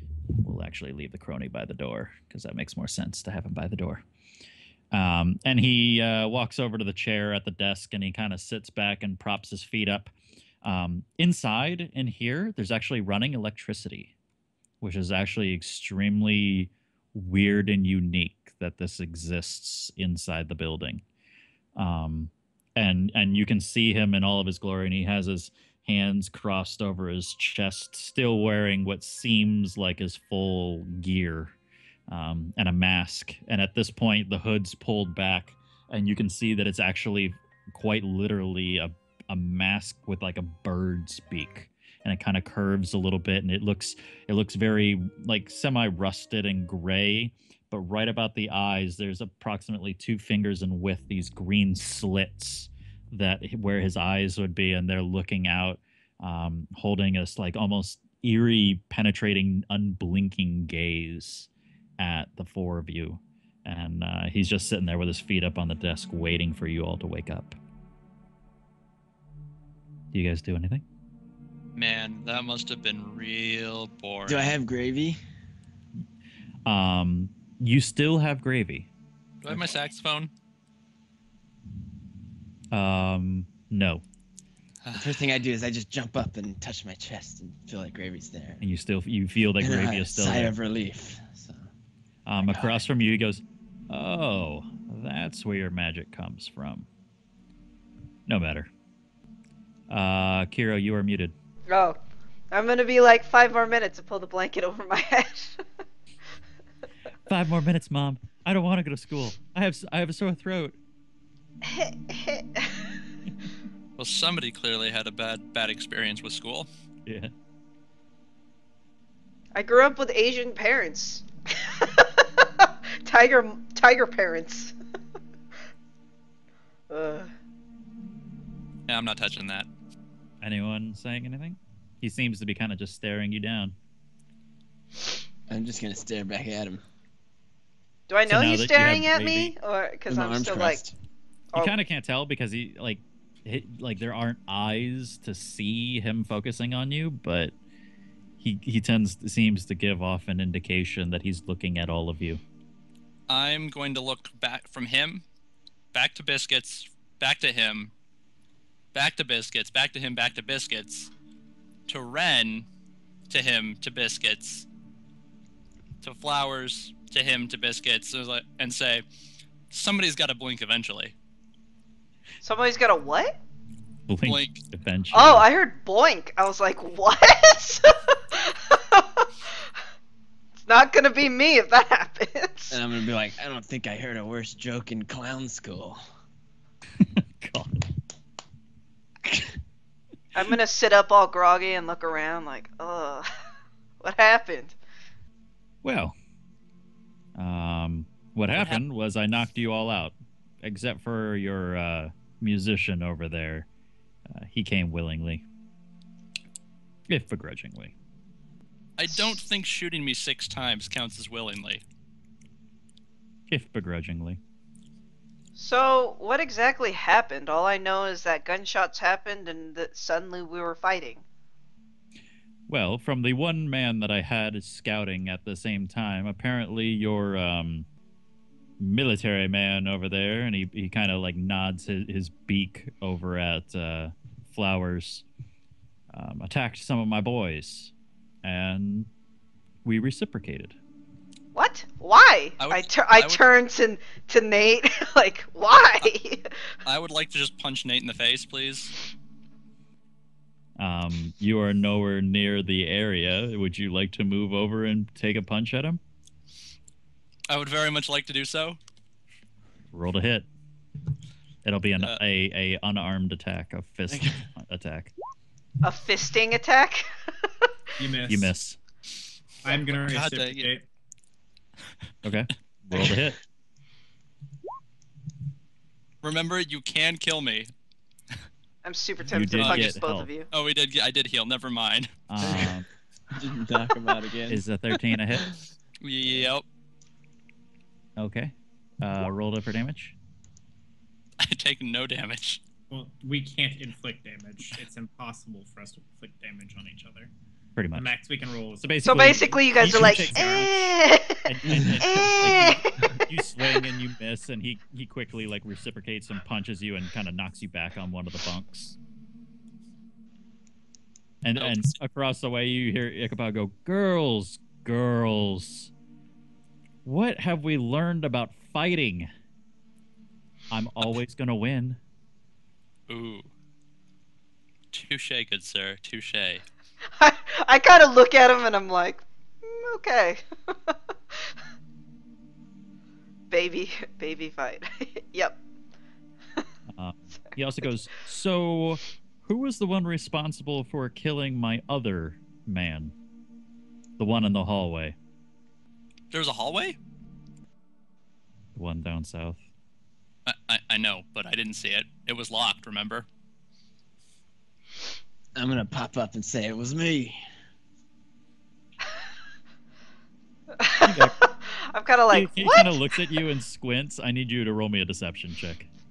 We'll actually leave the crony by the door because that makes more sense to have him by the door. Um, and he uh, walks over to the chair at the desk and he kind of sits back and props his feet up. Um, inside in here, there's actually running electricity, which is actually extremely weird and unique that this exists inside the building. Um, and and you can see him in all of his glory, and he has his hands crossed over his chest, still wearing what seems like his full gear um, and a mask. And at this point, the hood's pulled back, and you can see that it's actually quite literally a, a mask with like a bird's beak. And it kind of curves a little bit, and it looks it looks very like semi rusted and gray. But right about the eyes, there's approximately two fingers in width, these green slits that where his eyes would be, and they're looking out, um, holding us like almost eerie, penetrating, unblinking gaze at the four of you. And uh, he's just sitting there with his feet up on the desk, waiting for you all to wake up. Do you guys do anything? Man, that must have been real boring. Do I have gravy? Um, you still have gravy. Do I have my saxophone? Um, no, The first thing I do is I just jump up and touch my chest and feel like gravy's there. and you still you feel that And gravy a is still sigh there. of relief. So Um, across from you, he goes, "Oh, that's where your magic comes from." No matter. Uh, Kiro, you are muted. Oh, I'm gonna be like five more minutes to pull the blanket over my head. Five more minutes, Mom. I don't want to go to school. I have s- I have a sore throat. Well, somebody clearly had a bad bad experience with school. Yeah. I grew up with Asian parents. tiger, tiger parents. Ugh. Yeah, I'm not touching that. Anyone saying anything? He seems to be kind of just staring you down. I'm just gonna stare back at him. Do I know now he's that you have staring at me, or because I'm arms still crossed. You Oh. kind of can't tell because he like he, like there aren't eyes to see him focusing on you, but he he tends to, seems to give off an indication that he's looking at all of you. I'm going to look back from him, back to biscuits, back to him, back to biscuits, back to him, back to biscuits, to Ren, to him, to biscuits, to flowers, to him, to biscuits, and like- and say, somebody's got to blink eventually. Somebody's got a what? Blink, Blink. eventually. Oh, I heard boink. I was like, what? it's not gonna be me if that happens. And I'm gonna be like, I don't think I heard a worse joke in clown school. God. I'm gonna sit up all groggy and look around like, ugh, what happened? Well, um, what hap- happened was I knocked you all out, except for your uh, musician over there. Uh, he came willingly, if begrudgingly. I don't think shooting me six times counts as willingly. If begrudgingly. So, what exactly happened? All I know is that gunshots happened and that suddenly we were fighting. Well, from the one man that I had scouting at the same time, apparently your um, military man over there, and he, he kind of like nods his, his beak over at uh, Flowers, um, attacked some of my boys, and we reciprocated. What? Why? I I, would- tur- I, I would- turned to to Nate like, why? I would like to just punch Nate in the face, please. Um, you are nowhere near the area. Would you like to move over and take a punch at him? I would very much like to do so. Roll to hit. It'll be an, Uh, a a unarmed attack, a fist attack. A fisting attack? You miss. You miss. I'm gonna God dang reciprocate. Okay. Roll to hit. Remember, you can kill me. I'm super tempted to did punch get both help. of you. Oh, we did. get- I did heal. Never mind. Um, Didn't knock him out again. is a 13 a hit? Yep. Okay. Uh, roll to for damage. I take no damage. Well, we can't inflict damage. It's impossible for us to inflict damage on each other. Pretty The much. max we can roll is So basically, So basically, you guys are like, eh. and, and, and, eh. like, you, you swing and you miss, and he he quickly like reciprocates and punches you and kind of knocks you back on one of the bunks. And Nope. and across the way, you hear Ichabod go, "Girls, girls, what have we learned about fighting? I'm always gonna win." Ooh. Touche, good sir. Touche. I, I kind of look at him and I'm like, "Mm, okay. baby, baby fight. yep. Uh, he also goes, So, who was the one responsible for killing my other man? The one in the hallway, There was a hallway? the one down south. I, I, I know, but I didn't see it. It was locked, remember? I'm gonna pop up and say it was me. I'm kind of like, he he kind of looks at you and squints. I need you to roll me a deception check.